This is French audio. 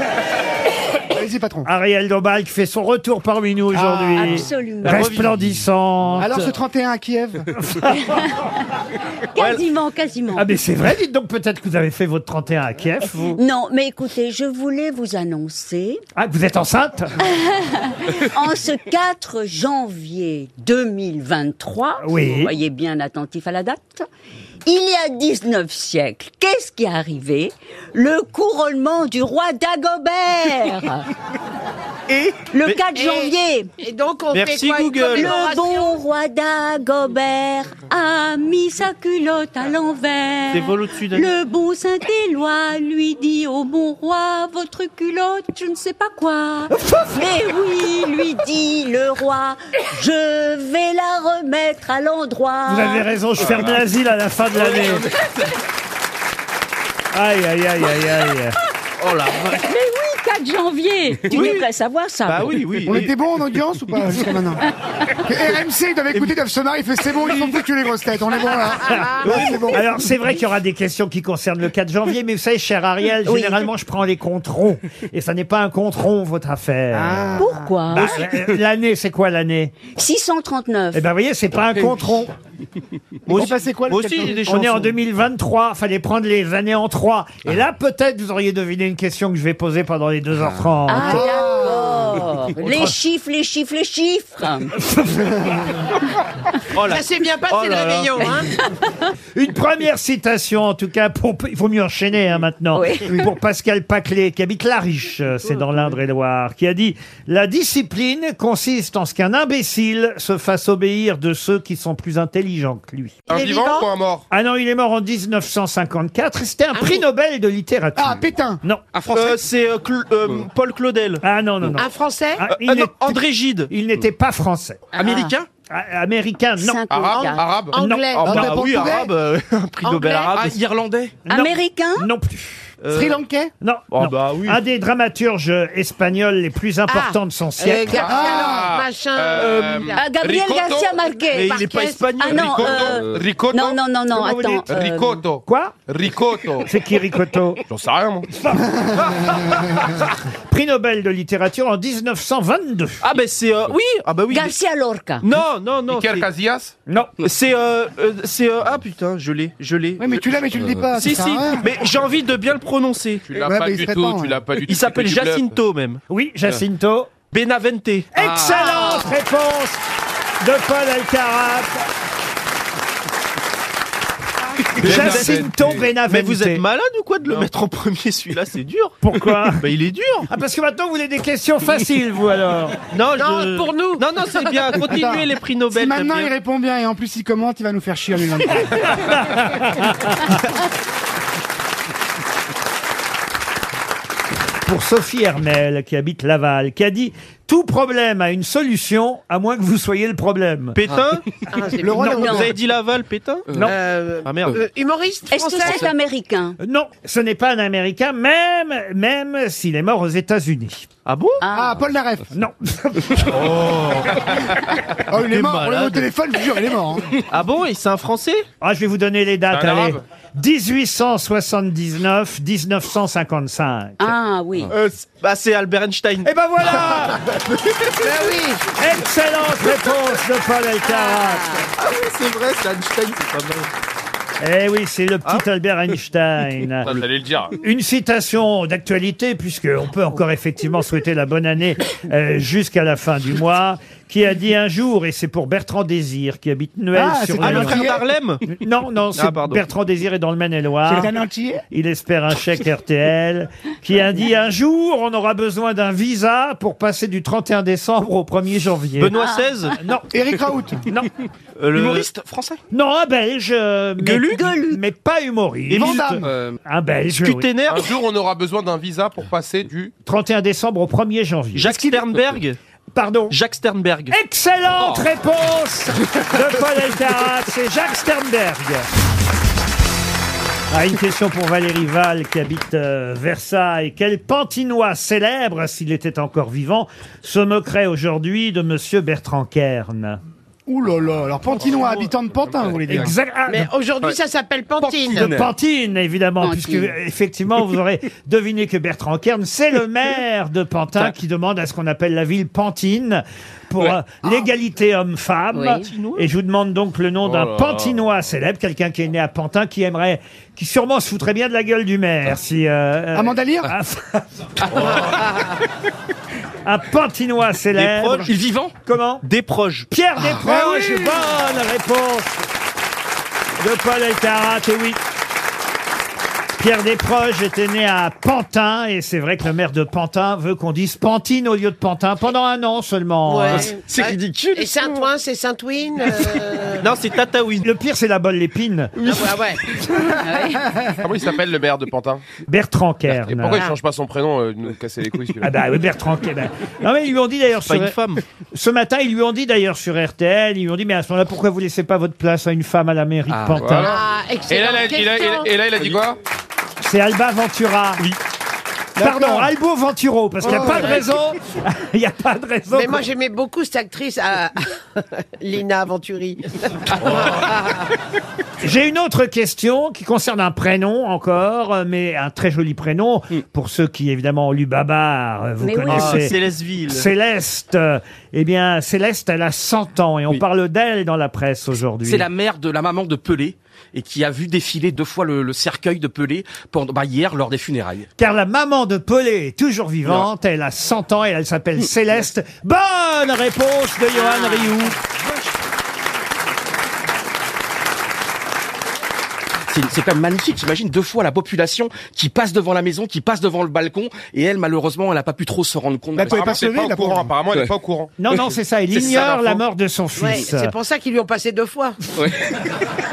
Allez-y, patron. Ariel Dombal qui fait son retour parmi nous Ah, aujourd'hui. Absolument. Resplendissante. Alors, ce 31 à Kiev, Quasiment, quasiment. Ah mais c'est vrai, dites donc peut-être que vous avez fait votre 31 à Kiev. vous. Non, mais écoutez, je voulais vous annoncer, Ah, vous êtes enceinte en ce 4 janvier 2023, si Oui. vous voyez bien attentif à la date, il y a 19 siècles, qu'est-ce qui est arrivé Le couronnement du roi Dagobert Et Le 4 janvier Et donc on Merci, fait quoi une Google. Le commémoration bon roi Dagobert a mis sa culotte à l'envers. Des vols au-dessus d'un- Le bon Saint-Éloi lui dit au bon roi, votre culotte, je ne sais pas quoi. Mais oui, lui dit le roi, je vais la remettre à l'endroit. Vous avez raison, je ferme l'asile à la fin de l'année. Aïe, aïe, aïe, aïe, aïe. Oh la vache. Mais oui, 4 janvier. Tu devrais savoir ça. Bah oui, oui. on Et- était bon en audience ou pas jusqu'à maintenant RMC, il devait écouter Dove Sonar, il fait c'est bon, ils ont foutu les grosses têtes, on est bon là. Là, c'est bon. Alors, c'est vrai qu'il y aura des questions qui concernent le 4 janvier, mais vous savez, cher Ariel, généralement, je prends les comptes ronds. Et ça n'est pas un compte rond, votre affaire. Pourquoi Bah, euh, l'année, c'est quoi l'année 639. Eh ben, vous voyez, c'est pas un compte rond. Moi aussi, quoi, le Moi aussi, j'ai des chansons. On est en 2023, fallait prendre les années en trois. Et là, peut-être, vous auriez deviné une question que je vais poser pendant les 2h30. Ah d'accord. Les chiffres, les chiffres, les chiffres. Oh la Ça s'est bien passé Oh le là là. réveillon, hein Une première citation, en tout cas, pour, il faut mieux enchaîner hein, maintenant, Oui. pour Pascal Paclet, qui habite La Riche, euh, c'est dans l'Indre-et-Loire, qui a dit « La discipline consiste en ce qu'un imbécile se fasse obéir de ceux qui sont plus intelligents que lui. Un Il est vivant, vivant ou un mort » Ah non, il est mort en 1954, et c'était Ah un prix Nobel de littérature. Ah, Pétain non. Un français Euh, c'est euh, Cl- euh, Paul Claudel. Ah non, non, non. Un français Ah, il Ah n'était- non, André Gide. il n'était pas français. Américain Ah, américain, non. 54. Arabe Arabe Anglais Ah bah Ah, bah, oui, portugais. arabe. euh, un prix Anglais. Nobel arabe. Ah, Irlandais Non. Américain Non plus. Euh, Sri Lankais Non, Oh, non. bah oui. un des dramaturges espagnols les Ah. plus importants de son siècle. Euh, Garcia, Ah. Lorca, machin. Euh, là. Ah, Gabriel Ricordo. Garcia Marquez. Mais il est pas Marquez. espagnol. Ah non, Ricordo. euh, Ricordo. non, non, non, non, Comment vous attends. dites euh, Ricotto. Quoi Ricotto. C'est qui Ricotto J'en sais rien, moi. Prix Nobel de littérature en 1922. Ah ben c'est euh, oui. Ah bah oui. Garcia Lorca. Non non non. Iker c'est- Casillas Non. C'est euh, euh, c'est euh, ah putain je l'ai je l'ai. Oui, mais tu l'as, mais tu le dis pas. Si ça si. sert à rien. Mais j'ai envie de bien le prononcer. Tu l'as Ouais, pas mais il du serait tout, temps, tu hein. l'as pas du tout. Il s'appelle tu bluffes. Jacinto même. Oui, Jacinto. Benavente. Ah. Ah. Excellente réponse de Paul Alcarat. Jacinto Benavente. Benavente. Mais vous êtes malade ou quoi de le mettre en premier celui-là c'est dur. Pourquoi Bah il est dur. Ah, parce que maintenant vous voulez des questions faciles, vous alors. Non, Non, je- pour nous. Non, non, c'est bien. Continuez les prix Nobel. Si maintenant t'as il bien. répond bien et en plus il commente, il va nous faire chier en 2023. Pour Sophie Hermel, qui habite Laval, qui a dit Tout problème a une solution, à moins que vous soyez le problème. Pétain Ah, c'est- Le roi Vous d'Angleterre. avez dit Laval, Pétain Non. Euh, Ah merde. euh, humoriste Est-ce que français c'est américain Euh, Non, ce n'est pas un Américain, même, même s'il est mort aux États-Unis. Ah bon Ah, Paul Naref. Non. Oh, il est mort. On l'a eu au malade. téléphone, je vous jure, il est mort. hein. Ah bon Et c'est un Français Ah, je vais vous donner les dates. Un allez. arabe 1879, 1955. Ah oui. euh, c'est- Bah, c'est Albert Einstein. Et ben voilà Bah oui. Excellente réponse de Paul Elkarat. Ah c'est vrai, c'est Einstein, c'est pas mal. Eh oui, c'est le Ah. petit Albert Einstein. Ah, J'allais le dire. Une citation d'actualité, puisque on peut encore effectivement souhaiter la bonne année euh, jusqu'à la fin du mois, qui a dit un jour, et c'est pour Bertrand Désir, qui habite Noël Ah, sur c'est Ah, Alors, le le frère qui est- d'Harlem Non, non, c'est pardon. Bertrand Désir est dans le Maine-et-Loire. C'est un entier Il espère un chèque RTL qui a dit un jour on aura besoin d'un visa pour passer du 31 décembre au 1er janvier. Benoît XVI Non, Eric Raoult. non, euh, le- Humoriste français non, un belge. euh, mais- Gueuluc Mais pas humoriste. Émile- Van Damme. Euh, Un belge. oui. Cutener Un jour, on aura besoin d'un visa pour passer du. 31 décembre au 1er janvier. Jacques Sternberg Pardon. Jacques Sternberg. Excellente réponse de Paul Elkarat, c'est Jacques Sternberg. Ah, une question pour Valérie Val qui habite euh, Versailles. Quel pantinois célèbre, s'il était encore vivant, se moquerait aujourd'hui de Monsieur Bertrand Kern Ouh là là. Alors Pantinois, habitant de Pantin, vous voulez dire. Exact. ah, Mais aujourd'hui, ça s'appelle Pantine. de Pantine, évidemment, Pantine. puisque euh, effectivement, vous aurez deviné que Bertrand Kern, c'est le maire de Pantin qui demande à ce qu'on appelle la ville Pantine pour euh, l'égalité homme-femme. Oui. Et je vous demande donc le nom d'un là là. Pantinois célèbre, quelqu'un qui est né à Pantin, qui aimerait, qui sûrement se foutrait bien de la gueule du maire, si. euh, euh, Amanda Lear un- Un Pantinois Des célèbre. proches. Il vivant Comment Des proches. Pierre Desproges, Ah, bonne Oh, réponse de Paul Elkarat, et oui. Pierre Desproges était né à Pantin, et c'est vrai que le maire de Pantin veut qu'on dise Pantine au lieu de Pantin pendant un an seulement. Oh, Ouais. C'est Ouais. ridicule. Et Saint-Ouen, c'est Saint-Ouin. euh, Non, c'est Tataouine. Le pire, c'est la bolle lépine, Ah ouais, ouais. Ah Comment il s'appelle le maire de Pantin Bertrand Et Kern. pourquoi il change pas son prénom euh, de nous casser les couilles celui-là Ah bah oui, Bertrand Kern. bah. Non mais ils lui ont dit d'ailleurs Pas sur... une femme. Ce matin, ils lui ont dit d'ailleurs sur RTL, ils lui ont dit mais à ce moment-là, pourquoi vous laissez pas votre place à une femme à la mairie de Pantin voilà. Ah, Et là, excellente il a- il a, il question. a- et là, il a dit quoi C'est Alba Ventura. Oui. Pardon, D'accord. Albo Venturo, parce qu'il n'y a Oh. pas de raison. Il n'y a pas de raison. Mais moi, j'aimais beaucoup cette actrice, ah, Lina Aventuri. Ah, J'ai une autre question qui concerne un prénom encore, euh, mais un très joli prénom. Hmm. Pour ceux qui, évidemment, ont lu Babar, euh, vous Mais oui. Ah, connaissez. Célestville. Céleste, euh, eh bien, Céleste, elle a 100 ans et on parle d'elle dans la presse aujourd'hui. C'est la mère de la maman de Pelé et qui a vu défiler deux fois le, le cercueil de Pelé pendant, bah, hier lors des funérailles. Car la maman de Pelé est toujours vivante, elle a 100 ans et elle Hmm. s'appelle Céleste. Bonne réponse de Johan Ah. Rioux. C'est c'est quand même magnifique, j'imagine deux fois la population qui passe devant la maison, qui passe devant le balcon et elle malheureusement elle n'a pas pu trop se rendre compte. Bah, Elle pouvait pas Apparemment, se elle est pas lever, au la courant. pauvre. Apparemment, elle est pas au courant. Non, non, c'est ça, elle C'est ça, ignore la l'info. mort de son Ouais, fils. c'est pour ça qu'ils lui ont passé deux fois.